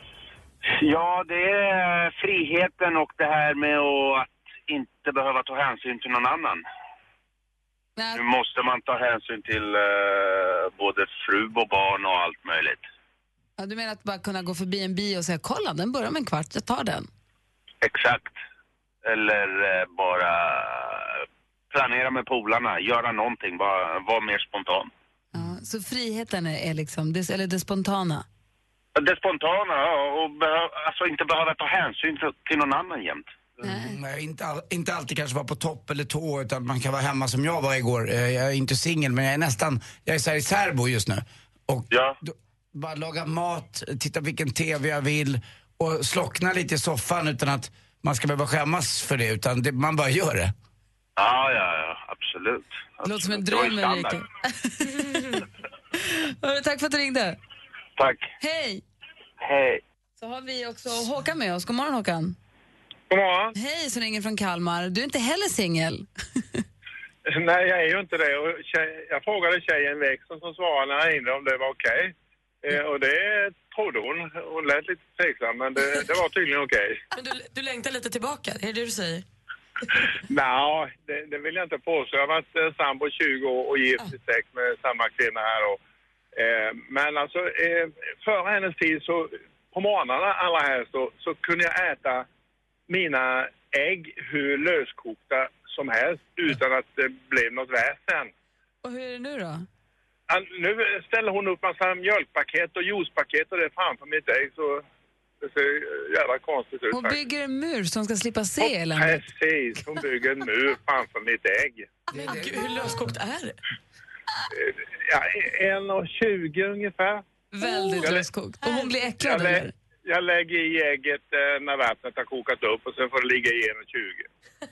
Ja, det är friheten och det här med att inte behöva ta hänsyn till någon annan. Nej, Nu måste man ta hänsyn till eh, både fru och barn och allt möjligt. ja, du menar att bara kunna gå förbi en bio och säga kolla, den börjar om en kvart, jag tar den. Exakt. Eller eh, bara planera med polarna, göra någonting, bara vara mer spontan. Ja, så friheten är, är liksom, det, eller det spontana. Det spontana, ja, och behö- alltså inte behöva ta hänsyn till- till någon annan jämt. Mm, inte, all, inte alltid kanske vara på topp eller tå utan man kan vara hemma som jag var igår. Eh, Jag är inte singel men jag är nästan, jag är så här i särbo just nu. Och Ja. då, bara laga mat, titta vilken TV jag vill och slockna lite i soffan utan att man ska behöva skämmas för det utan det, man bara gör det. Ja, ja, ja, absolut. Det låter som en Absolut. Det var ju dröm, standard. Enrique. Hörru, Tack för att du ringde. Tack. Hej! Hej. Så har vi också Håkan med oss. God morgon, Håkan. God morgon. Hej, som ringer från Kalmar. Du är inte heller singel. Nej, jag är ju inte det. Och tjej, jag frågade tjejen växeln som svarade när jag ringde om det var okej. Eh, Och det trodde hon. Hon lät lite tveksam, men det, det var tydligen okej. Men du, du längtar lite tillbaka, är det det du säger? Nej, det, det vill jag inte påstå. Jag har varit eh, sambo i 20 år och gift i sex med samma kvinna här. Och, eh, men alltså, eh, före hennes tid så, på morgnarna allra helst, då, så kunde jag äta mina ägg hur löskokta som helst utan att det blev något väsen. Och hur är det nu då? An- Nu ställer hon upp massa mjölkpaket och juicepaket och det framför mitt ägg så det ser jävla konstigt ut Hon faktiskt. bygger en mur som ska slippa se Och eländet. Precis, hon bygger en mur framför mitt ägg. Men gud, hur löskokt är det? Ja, en och tjugo ungefär. Väldigt Jag lä- löskokt. Och hon blir äcklad Jag, lä- eller? jag lägger i ägget eh, när vattnet har kokat upp och sen får det ligga i en och tjugo.